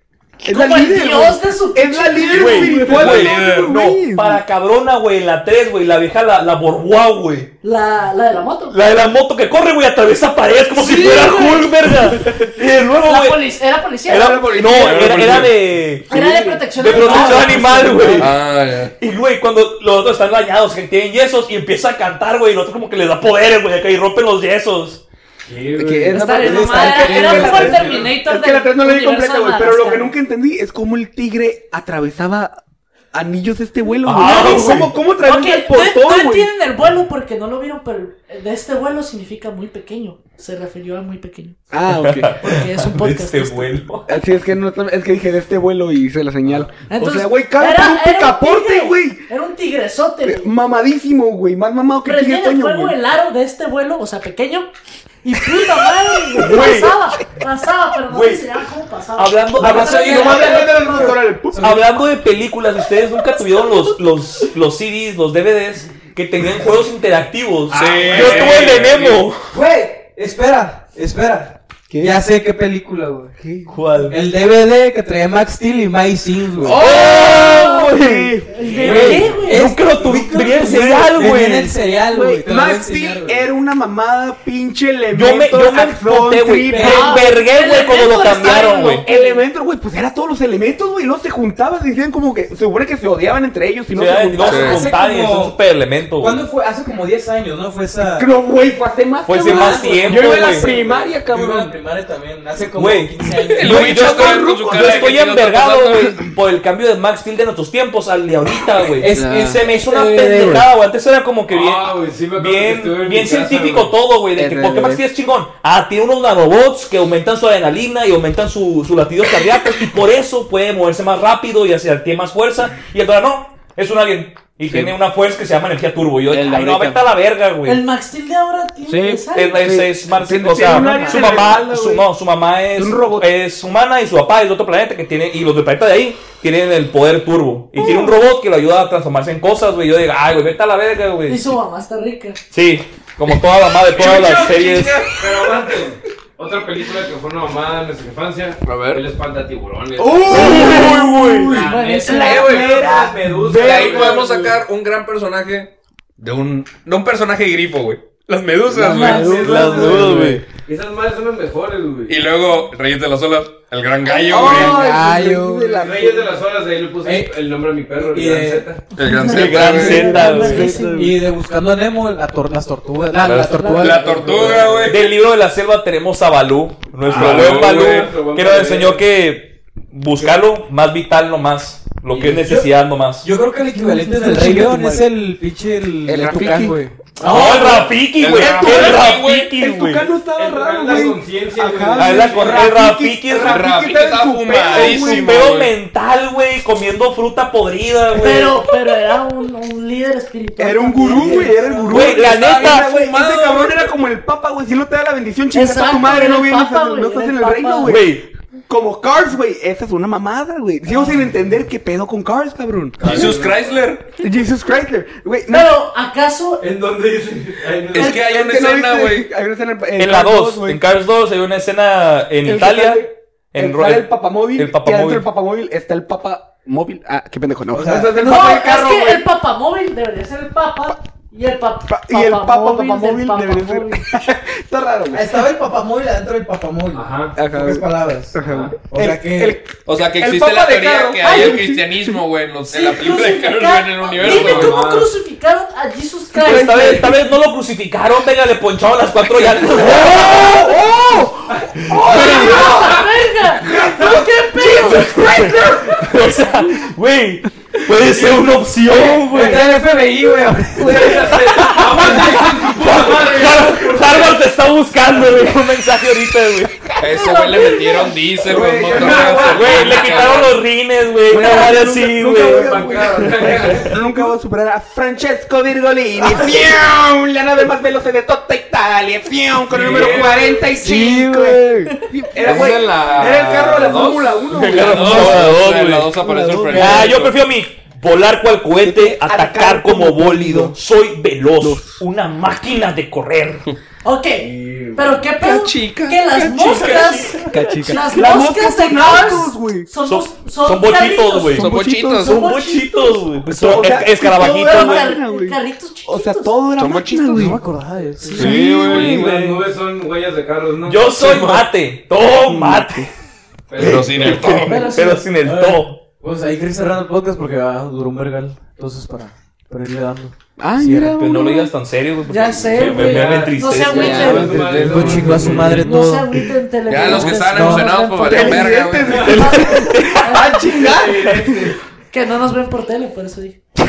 Es como el dios güey. de su Es la pinche- líder Güey, espiritual. güey, de No, los güeyes. para cabrona, güey, en la 3, güey, la vieja, la, la Borboa, güey. La, la de la moto. La de la moto que corre, güey, atraviesa paredes como si Sí, fuera güey. Hulk, verga. Y luego, La güey, polic- era policía. era, Era, no, era, era de... de protección De protección animal. animal, güey. Ah, ya. Y, güey, cuando los otros están dañados, que tienen yesos, y empieza a cantar, güey, y el otro como que les da poderes, güey, acá y rompen los yesos. Que es la Está bien, parte- mamá, está- era- era como el Terminator Es que la del 3 no la vi universo completa, güey. Pero lo que Madagascar. nunca entendí es cómo el tigre atravesaba anillos de este vuelo, güey. Ah, güey. ¿Cómo, cómo Ok, atraviesa el no- no portón, güey? entienden el vuelo porque no lo vieron, pero de este vuelo significa muy pequeño. Se refirió a muy pequeño. Ah, ok. Porque es un De podcast. este vuelo. Así Ah, es que no, es que dije de este vuelo y hice la señal. Entonces, o sea, güey, cabe era- por un era picaporte, tigre, güey. Era un tigresote, Eh, güey. Mamadísimo, güey. Más mamado que Prendían Tigre el Toño, fuego güey. el aro de este vuelo, o sea, pequeño. Y puta madre, güey. Güey. Pasaba, pasaba, pero no Güey. me enseñaba cómo pasaba. Hablando- No, hablando- no, Y no, nomás no, le no, meten al motor al pup. Hablando de películas, ustedes nunca tuvieron los, los, los CDs, los DVDs, que tenían juegos interactivos. Ah, Sí. Yo tuve el de Nemo. Güey, espera, espera. ¿Qué? Ya sé qué película, güey. ¿Cuál? El DVD que traía Max Steel y Mike Sims, güey. ¡Oh, güey! güey. ¿De qué, güey? Nunca lo tuve. Tenía el cereal, Tenía en güey. el cereal, güey. Güey, te lo voy a Max enseñar, Steel güey. era una mamada, pinche elemento. Yo me, yo me acción, empoté, güey. triple Me A. envergué, güey, cuando lo Elemento de cambiaron, Star, güey. ¿no? Elementos, güey, pues era todos los elementos, güey. No se juntaban, decían como que. Se supone que se odiaban entre ellos y no O sea, se No juntaban. se Hace juntaban y es como- un super elemento, güey. ¿Cuándo fue? Hace como 10 años, ¿no? Fue esa. Pero, güey, fue hace más Fue hace cabrón. más tiempo, Yo iba a la güey. primaria, Yo iba a la cabrón. primaria también, hace como Güey. 15 años. El Yo, Luis yo ya estoy, está con su yo cara de estoy que no está envergado, pasando. güey, por el cambio de Max Steel de nuestros tiempos al de ahorita, güey. Es- Ah. es- se me hizo una eh, pendejada, güey. Antes era como que bien, Ah, güey, sí me acuerdo que bien, estuve en mi bien casa, científico güey. todo, güey. De que, Es ¿Por qué Max real. Steel es chingón? Ah, tiene unos nanobots que aumentan su adrenalina y aumentan su, su latido cardíaco y por eso puede moverse más rápido y hacia tiene más fuerza. Y el dragón no, es un alien. Y tiene una fuerza que se llama energía turbo. Y Yo, El de ay, no, ahorita. vete a la verga, güey. El Maxil de ahora tiene Sí, que salir. Es, es, Sí. es Marcel, Sí, o sea, tiene un área su de mamá, respaldo, su, güey. no, su mamá es, Un robot. es humana y su papá es de otro planeta que tiene, y los del planeta de ahí tienen el poder turbo. Y tiene un robot que lo ayuda a transformarse en cosas, güey. Yo digo, ay, güey, vete a la verga, Y güey. su mamá está rica. Sí, como toda la madre, todas las series. Pero aguanten. Otra película que fue una mamada en nuestra infancia. A ver. Oh. El espanta tiburones. Uh, Regresa. La mera medusa. De ahí podemos sacar un gran personaje de un. De un personaje grifo, güey. Las medusas, güey. Las dudas, güey. Esas madres son las mejores, güey. Y luego, Reyes de las Olas, el gran gallo, güey. Gallo, de la- Reyes de las Olas, ahí le puse Eh, el nombre a mi perro, el y eh, gran de- Z. el El gran Zeta, gran güey. Z, güey. Y de buscando a Nemo, la tor- las tortugas. La, la tortuga. La tortuga, güey. Del libro de la selva tenemos a Balú, nuestro Ah, buen Balú, güey. Balú, que nos enseñó que buscarlo más vital nomás, lo que es necesidad nomás. Yo creo que el equivalente del Rey León es el pinche el, El el Rafiki. tucán, güey. ¡Oh, el Rafiki, El güey! Rafiki, ¡El güey. Rafiki, El güey! tucano estaba El raro, tucán da güey. conciencia, güey. Ajá, Ah, güey. la cor- el Rafiki es Rafiki Rafiki está en está su pedo, Es fumadísimo. güey. un pedo güey. mental, güey, comiendo fruta podrida, güey. Pero, pero era un, un líder espiritual. Era un gurú, güey, era el gurú. Güey, la Estaba neta, bien, güey, fumado, Ese cabrón güey. era como el papa, güey. Si no te da la bendición, chingas a Exacto, tu madre, era no el vienes, papa, a- güey, no estás era en el el papa. reino, güey. güey, Como Cars, güey. Esa es una mamada, güey. Sigo sin entender qué pedo con Cars, cabrón. Jesus Chrysler. Jesus Chrysler. Güey, no. Pero, ¿acaso ¿En dónde dice? Ahí no- Es que hay una Es que no escena, viste- güey. Hay una escena en, en la Cars 2, güey. en Cars 2, hay una escena en El que Italia. sale- En el, Ro- sale el papamóvil. el Y adentro papamóvil. del papamóvil está el papamóvil. Ah, qué pendejo, no. O sea, Ese es el No, papá del es carro, que güey. el papamóvil debería ser el papa y el pap Pa- Y el papa papamóvil papamóvil del debería ser. papamóvil. Está raro, güey. Estaba el papamóvil adentro del papamóvil. Ajá. Ajá, Pocas güey. palabras. Ajá, güey. O sea El- que. el- O sea, que El existe Papa la de teoría Caro. que hay Ay, el cristianismo, güey. en los- En la película de Carol Crucificar- en el Dime universo, cómo güey. crucificaron a Jesus Christ. Esta vez, esta vez no lo crucificaron, venga, le poncharon las cuatro ¡Oh! llantas. ¡Oh! ¡Ah, verga! ¡No, qué pedo! o sea, güey, puede ser una opción, güey. Está el FBI, güey. Har- Harvard te está buscando, güey, un mensaje ahorita, güey. A ese güey le metieron diésel, güey. un montón de gasolina, Güey, le quitaron cabrón. los rines, güey. Una madre así, nunca güey. voy a- Nunca voy a superar a Francesco Virgolini. ¡Fium! La nave más veloz de toda Italia. ¡Fium! Con el número 45. Era, güey, Es de la- era el carro de la dos. Fórmula 1. El carro de la Fórmula No, dos, en güey. La dos aparece el French. Ah, yo prefiero mi volar cual cohete, atacar como bólido. Soy veloz, una máquina de correr. Ok, pero qué pedo que las moscas, Las las moscas moscas de son Cars autos, güey. son, Son- mos- son, son bochitos, carritos, güey. Son bochitos. Son Son bochitos, güey. todo, Son o sea, es- escarabajitos, todo Son era- güey. car- güey. carritos chiquitos. O sea, todo era Son máquina, machistas, güey. No me acordaba de eso. Sí, Y güey. Las nubes son huellas de carros, ¿no? Yo soy mate, tomate, Eh. Pero sin el todo. Pero sí. pero sin el to. Pues ahí que ir cerrando el podcast porque ah, duró un vergal. Entonces, para, para irle dando. Ah, Sí, mira, Pues no lo güey. digas tan serio, güey. porque Ya sé, me- güey. Ah, Me, me No se entristece. agüiten. Luego chingó a su madre No se todo. agüiten teléfono. Ya los que estaban No, emocionados, pues valían verga, güey. ¡Ah, chingada! Que no nos ven por tele, por eso dije.